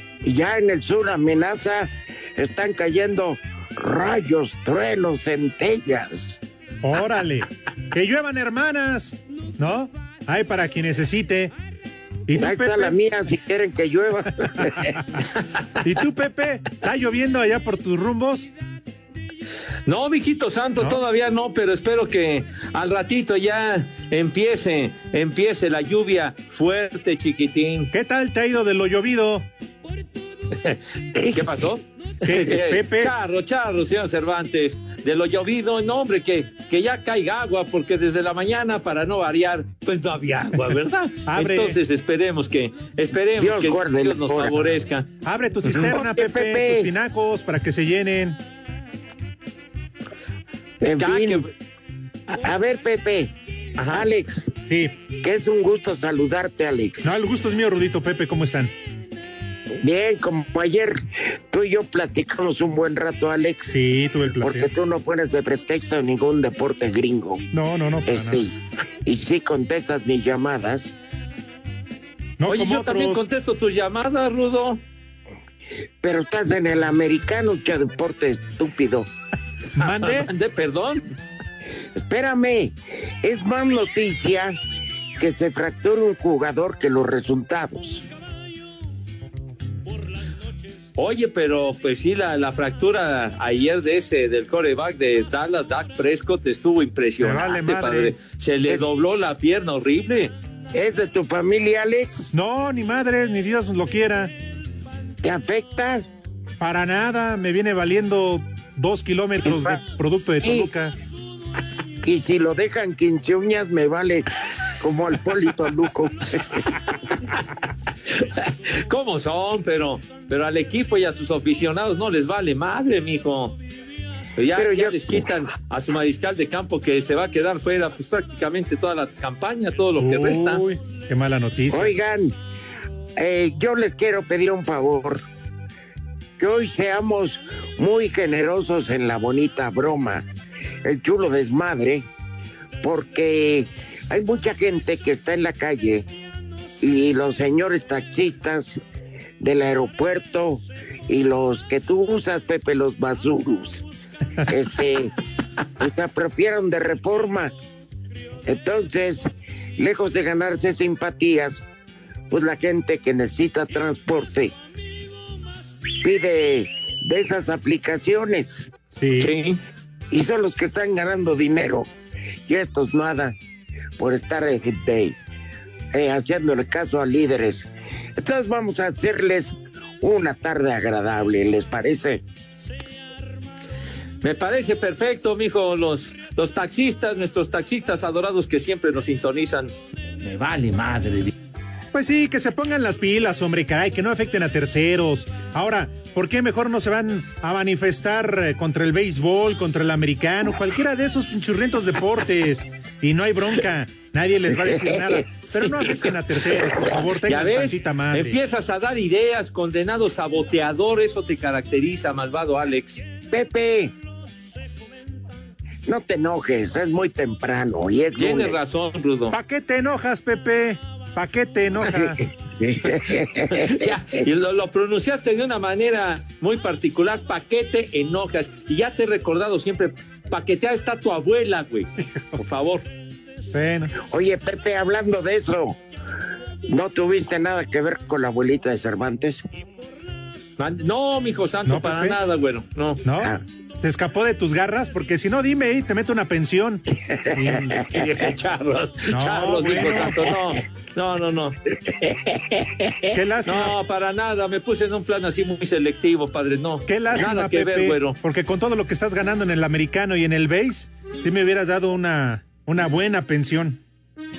Y ya en el sur amenaza, están cayendo rayos, truenos, centellas. Órale. que lluevan hermanas, ¿no? Hay para quien necesite. ¿Y tú, Ahí está Pepe? la mía si quieren que llueva. ¿Y tú, Pepe? ¿Está lloviendo allá por tus rumbos? No, mijito santo, ¿No? todavía no, pero espero que al ratito ya empiece, empiece la lluvia fuerte, chiquitín. ¿Qué tal te ha ido de lo llovido? ¿Qué pasó? Eh, ¿Qué, Eh, Pepe? Charro, charro, señor Cervantes, de lo llovido, no, hombre, que, que ya caiga agua, porque desde la mañana, para no variar, pues no había agua, ¿verdad? Abre. Entonces esperemos que, esperemos Dios que guarde Dios la nos hora. favorezca. Abre tu cisterna, Oye, Pepe, Pepe. tus tinacos para que se llenen. En Ya fin, que- a a ver, Pepe. Ajá. Alex, Sí. que es un gusto saludarte, Alex. No, el gusto es mío, Rudito, Pepe, ¿cómo están? Bien, como ayer tú y yo platicamos un buen rato, Alex, Sí, tuve el porque placer. tú no pones de pretexto ningún deporte gringo. No, no, no, para Este, nada. y, si contestas mis llamadas, No, Oye, como yo también otros. contesto tu llamada, Rudo. pero estás en el americano, qué deporte estúpido. Mande. Ande, perdón. Espérame, es más noticia que se fractura un jugador que los resultados. Oye, pero pues sí, la, la fractura ayer de ese, del coreback de Dallas, Dak Prescott, estuvo impresionante, Me vale madre. padre. Se le Es- dobló la pierna horrible. ¿Es de tu familia, Alex? No, ni madres, ni Dios lo quiera. ¿Te afecta? Para nada, me viene valiendo dos kilómetros de producto de Sí. Toluca. Y si lo dejan quince uñas, me vale como al Polito Luco. ¿Cómo son? Pero, pero al equipo y a sus aficionados no les vale madre, mijo. Ya, Pero ya yo- les quitan a su mariscal de campo que se va a quedar fuera pues prácticamente toda la campaña, todo lo que resta. Uy, qué mala noticia. Oigan, eh, yo les quiero pedir un favor. Que hoy seamos muy generosos en la bonita broma, el chulo desmadre, porque hay mucha gente que está en la calle y los señores taxistas del aeropuerto y los que tú usas, Pepe, los basurus, este, se apropiaron de reforma. Entonces, lejos de ganarse simpatías, pues la gente que necesita transporte pide de esas aplicaciones Sí. Sí. y son los que están ganando dinero. Y estos nada por estar eh, de- eh, haciéndole caso a líderes. Entonces vamos a hacerles una tarde agradable, ¿les parece? Me parece perfecto, mijo. Los, los taxistas, nuestros taxistas adorados que siempre nos sintonizan. Me vale madre. Pues sí, que se pongan las pilas, hombre, caray, que no afecten a terceros. Ahora, ¿por qué mejor no se van a manifestar eh, contra el béisbol, contra el americano, cualquiera de esos pinchurrientos deportes? Y no hay bronca, nadie les va a decir nada. Pero no afecten a terceros, por favor, Ya tengan ves, tantita madre. empiezas a dar ideas, condenado saboteador, eso te caracteriza, malvado Alex. Pepe, no te enojes, es muy temprano y es Tienes lunes. razón, Rudo. ¿Pa' qué te enojas, Pepe? ¿Pa' qué te enojas? Ya, y lo, lo pronunciaste de una manera muy particular, paquete enojas. Y ya te he recordado siempre, paquetear está tu abuela, güey. Por favor. Bueno, Oye, Pepe, hablando de eso, ¿no tuviste nada que ver con la abuelita de Cervantes? Man- No, mijo santo, No, pues para Pepe. nada, bueno, no. ¿no? Ah. ¿Se escapó de tus garras? Porque si no, dime y te meto una pensión. Charlos, No, charlos, bueno. mijo santo, no. No, no, no. Qué lástima. No, para nada. Me puse en un plan así muy selectivo, padre. No. Qué lástima, Nada que Pepe, ver, güero. porque con todo lo que estás ganando en el americano y en el base, sí me hubieras dado una, una buena pensión.